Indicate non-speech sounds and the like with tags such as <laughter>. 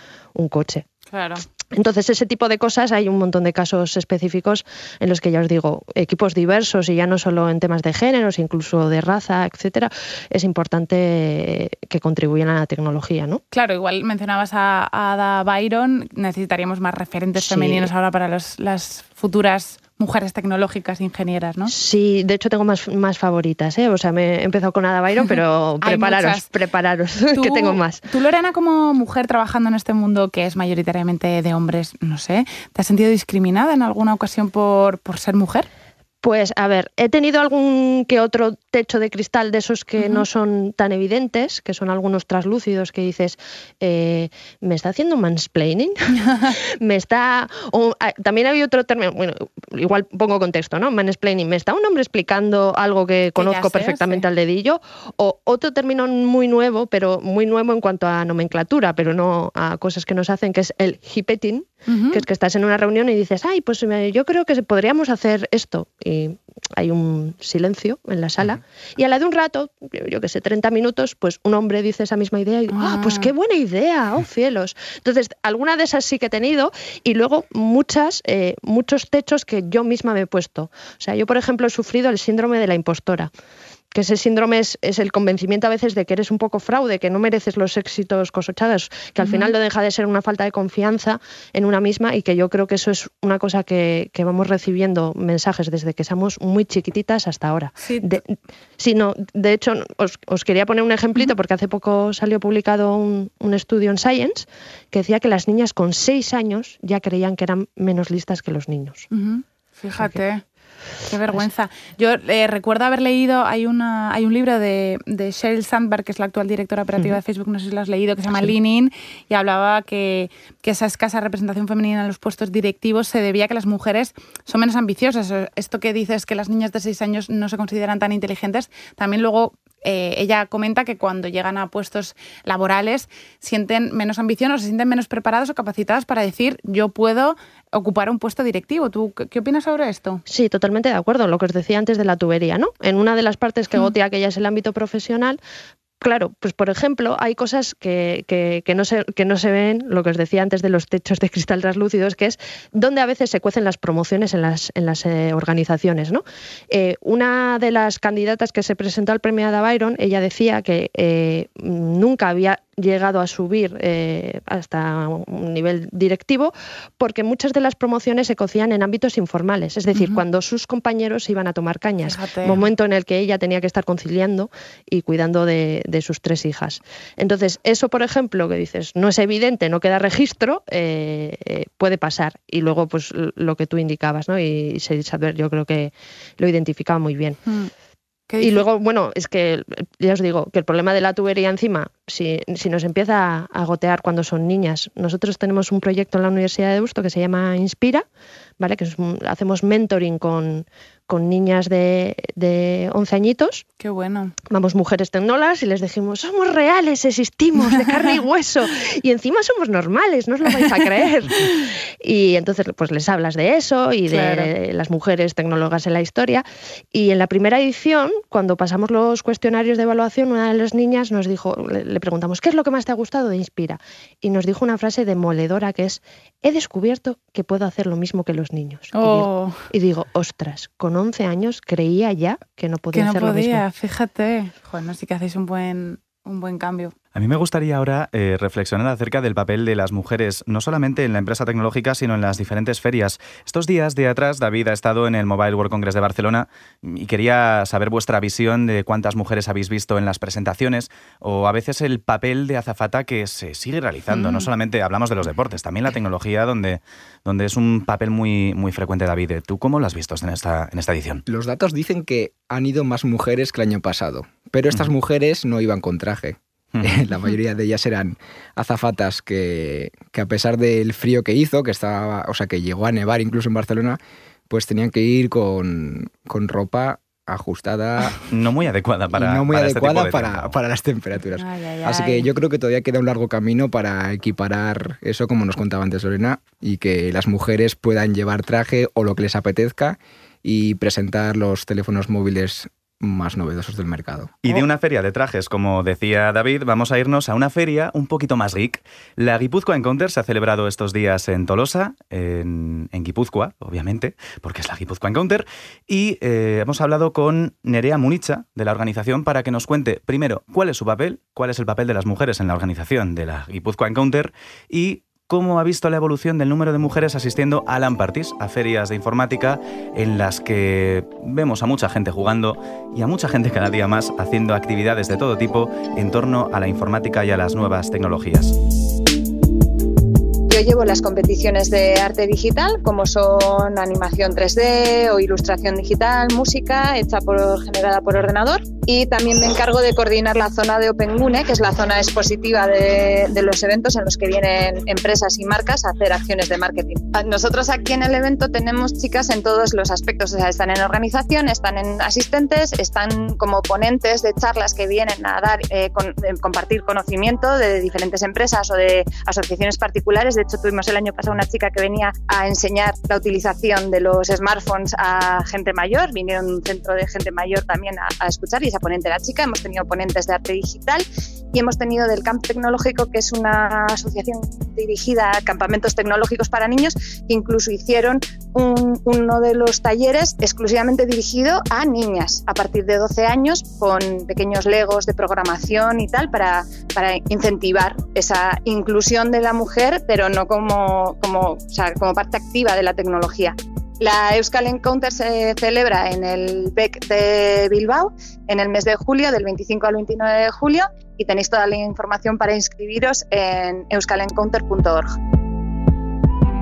un coche. Claro. Entonces, ese tipo de cosas, hay un montón de casos específicos en los que ya os digo, equipos diversos y ya no solo en temas de géneros, incluso de raza, etcétera, es importante que contribuyan a la tecnología, ¿no? Claro, igual mencionabas a, Ada Byron, necesitaríamos más referentes femeninos ahora para las futuras mujeres tecnológicas, ingenieras, ¿no? Sí, de hecho tengo más, más favoritas, ¿eh? O sea, me he empezado con Ada Byron, pero <laughs> prepararos, prepararos, <laughs> que tengo más. Tú, Lorena, como mujer trabajando en este mundo que es mayoritariamente de hombres, no sé, ¿te has sentido discriminada en alguna ocasión por, por ser mujer? Pues a ver, he tenido algún que otro techo de cristal de esos que no son tan evidentes, que son algunos traslúcidos que dices, eh, ¿me está haciendo mansplaining? <laughs> ¿Me está...? también había otro término, bueno, igual pongo contexto, ¿no? Mansplaining, ¿me está un hombre explicando algo que conozco perfectamente al dedillo? O otro término muy nuevo, pero muy nuevo en cuanto a nomenclatura, pero no a cosas que nos hacen, que es el hipeting, que es que estás en una reunión y dices, ay, pues yo creo que podríamos hacer esto. Y hay un silencio en la sala. Y a la de un rato, yo, que sé, 30 minutos, pues un hombre dice esa misma idea y, ah, pues qué buena idea, oh <laughs> cielos. Entonces, alguna de esas sí que he tenido y luego muchas, eh, muchos techos que yo misma me he puesto. O sea, yo, por ejemplo, he sufrido el síndrome de la impostora que ese síndrome es, el convencimiento a veces de que eres un poco fraude, que no mereces los éxitos cosechados, que al final no deja de ser una falta de confianza en una misma y que yo creo que eso es una cosa que, vamos recibiendo mensajes desde que somos muy chiquititas hasta ahora. Sí, de, de hecho, os, quería poner un ejemplito porque hace poco salió publicado un, estudio en Science que decía que las niñas con seis años ya creían que eran menos listas que los niños. Fíjate. Qué vergüenza. Yo eh, recuerdo haber leído, hay, una, hay un libro de, de Sheryl Sandberg, que es la actual directora operativa de Facebook, no sé si lo has leído, que se llama Lean In, y hablaba que, que, esa escasa representación femenina en los puestos directivos se debía a que las mujeres son menos ambiciosas. Esto que dices que las niñas de 6 años no se consideran tan inteligentes, también luego eh, ella comenta que cuando llegan a puestos laborales sienten menos ambición o se sienten menos preparados o capacitadas para decir yo puedo ocupar un puesto directivo. ¿Tú qué opinas sobre esto? Sí, totalmente de acuerdo. Lo que os decía antes de la tubería, ¿no? En una de las partes que mm. gotea, que ya es el ámbito profesional, Claro, pues por ejemplo, hay cosas que, que, no se, que no se ven, lo que os decía antes de los techos de cristal translúcidos, que es donde a veces se cuecen las promociones en las, en las eh, organizaciones. ¿no? Eh, una de las candidatas que se presentó al premio Ada Byron, ella decía que eh, nunca había llegado a subir eh, hasta un nivel directivo, porque muchas de las promociones se cocían en ámbitos informales, es decir, cuando sus compañeros iban a tomar cañas, momento en el que ella tenía que estar conciliando y cuidando de, sus tres hijas. Entonces, eso, por ejemplo, que dices, no es evidente, no queda registro, eh, eh, puede pasar. Y luego, pues lo que tú indicabas, ¿no? Y, y saber, yo creo que lo identificaba muy bien. Mm. Y luego, bueno, es que ya os digo que el problema de la tubería encima, si, si, nos empieza a gotear cuando son niñas, nosotros tenemos un proyecto en la Universidad de Busto que se llama Inspira, ¿vale? Que hacemos mentoring con, con niñas de, de 11 añitos. Qué bueno. Vamos, mujeres tecnolas, y les dijimos, somos reales, existimos, de carne y <laughs> hueso, y encima somos normales, no os lo vais a creer. y entonces, pues les hablas de eso y de las mujeres tecnólogas en la historia. Y en la primera edición, cuando pasamos los cuestionarios de evaluación, una de las niñas nos dijo, le, preguntamos, ¿qué es lo que más te ha gustado de Inspira? Y nos dijo una frase demoledora que es, he descubierto que puedo hacer lo mismo que los niños. Y, digo, y digo, ostras, con 11 años creía ya que no podía que no podía, fíjate. Bueno, sí que hacéis un buen, un buen cambio. A mí me gustaría ahora eh, reflexionar acerca del papel de las mujeres, no solamente en la empresa tecnológica, sino en las diferentes ferias. Estos días de atrás, David ha estado en el Mobile World Congress de Barcelona y quería saber vuestra visión de cuántas mujeres habéis visto en las presentaciones o a veces el papel de azafata que se sigue realizando. No mm. solamente hablamos de los deportes, también la tecnología, donde, donde es un papel muy, muy frecuente, David. ¿Tú cómo lo has visto en esta, en esta edición? Los datos dicen que han ido más mujeres que el año pasado, pero estas mujeres no iban con traje. <laughs> la mayoría de ellas eran azafatas que, que, a pesar del frío que hizo, que estaba, o sea, que llegó a nevar incluso en Barcelona, pues tenían que ir con, con ropa ajustada <laughs> No muy adecuada para, no muy para este tipo adecuada de para, para las temperaturas. Ay, ay, Así ay. que yo creo que todavía queda un largo camino para equiparar eso, como nos contaba antes Lorena, y que las mujeres puedan llevar traje o lo que les apetezca y presentar los teléfonos móviles más novedosos del mercado. Y de una feria de trajes, como decía David, vamos a irnos a una feria un poquito más geek. La Guipúzcoa Encounter se ha celebrado estos días en Tolosa, en, en Guipúzcoa, obviamente, porque es la Guipúzcoa Encounter. Y eh, hemos hablado con Nerea Municha, de la organización, para que nos cuente, primero, cuál es su papel, cuál es el papel de las mujeres en la organización de la Guipúzcoa Encounter y cómo ha visto la evolución del número de mujeres asistiendo a LAN parties, a ferias de informática, en las que vemos a mucha gente jugando y a mucha gente cada día más haciendo actividades de todo tipo en torno a la informática y a las nuevas tecnologías. Llevo las competiciones de arte digital, como son animación 3D o ilustración digital, música hecha por, generada por ordenador. Y también me encargo de coordinar la zona de OpenGune, que es la zona expositiva de, de los eventos en los que vienen empresas y marcas a hacer acciones de marketing. Nosotros aquí en el evento tenemos chicas en todos los aspectos, o sea, están en organización, están en asistentes, están como ponentes de charlas que vienen a dar, eh, con- eh, compartir conocimiento de diferentes empresas o de asociaciones particulares. De hecho, tuvimos el año pasado una chica que venía a enseñar la utilización de los smartphones a gente mayor. Vinieron un centro de gente mayor también a, a escuchar y esa ponente era chica. Hemos tenido ponentes de arte digital y hemos tenido del Camp Tecnológico, que es una asociación dirigida a campamentos tecnológicos para niños, que incluso hicieron un- uno de los talleres exclusivamente dirigido a niñas a partir de 12 años con pequeños legos de programación y tal para, para incentivar esa inclusión de la mujer, pero no como, como, o sea, como parte activa de la tecnología. La Euskal Encounter se celebra en el BEC de Bilbao en el mes de julio, del 25 al 29 de julio, y tenéis toda la información para inscribiros en euskalencounter.org.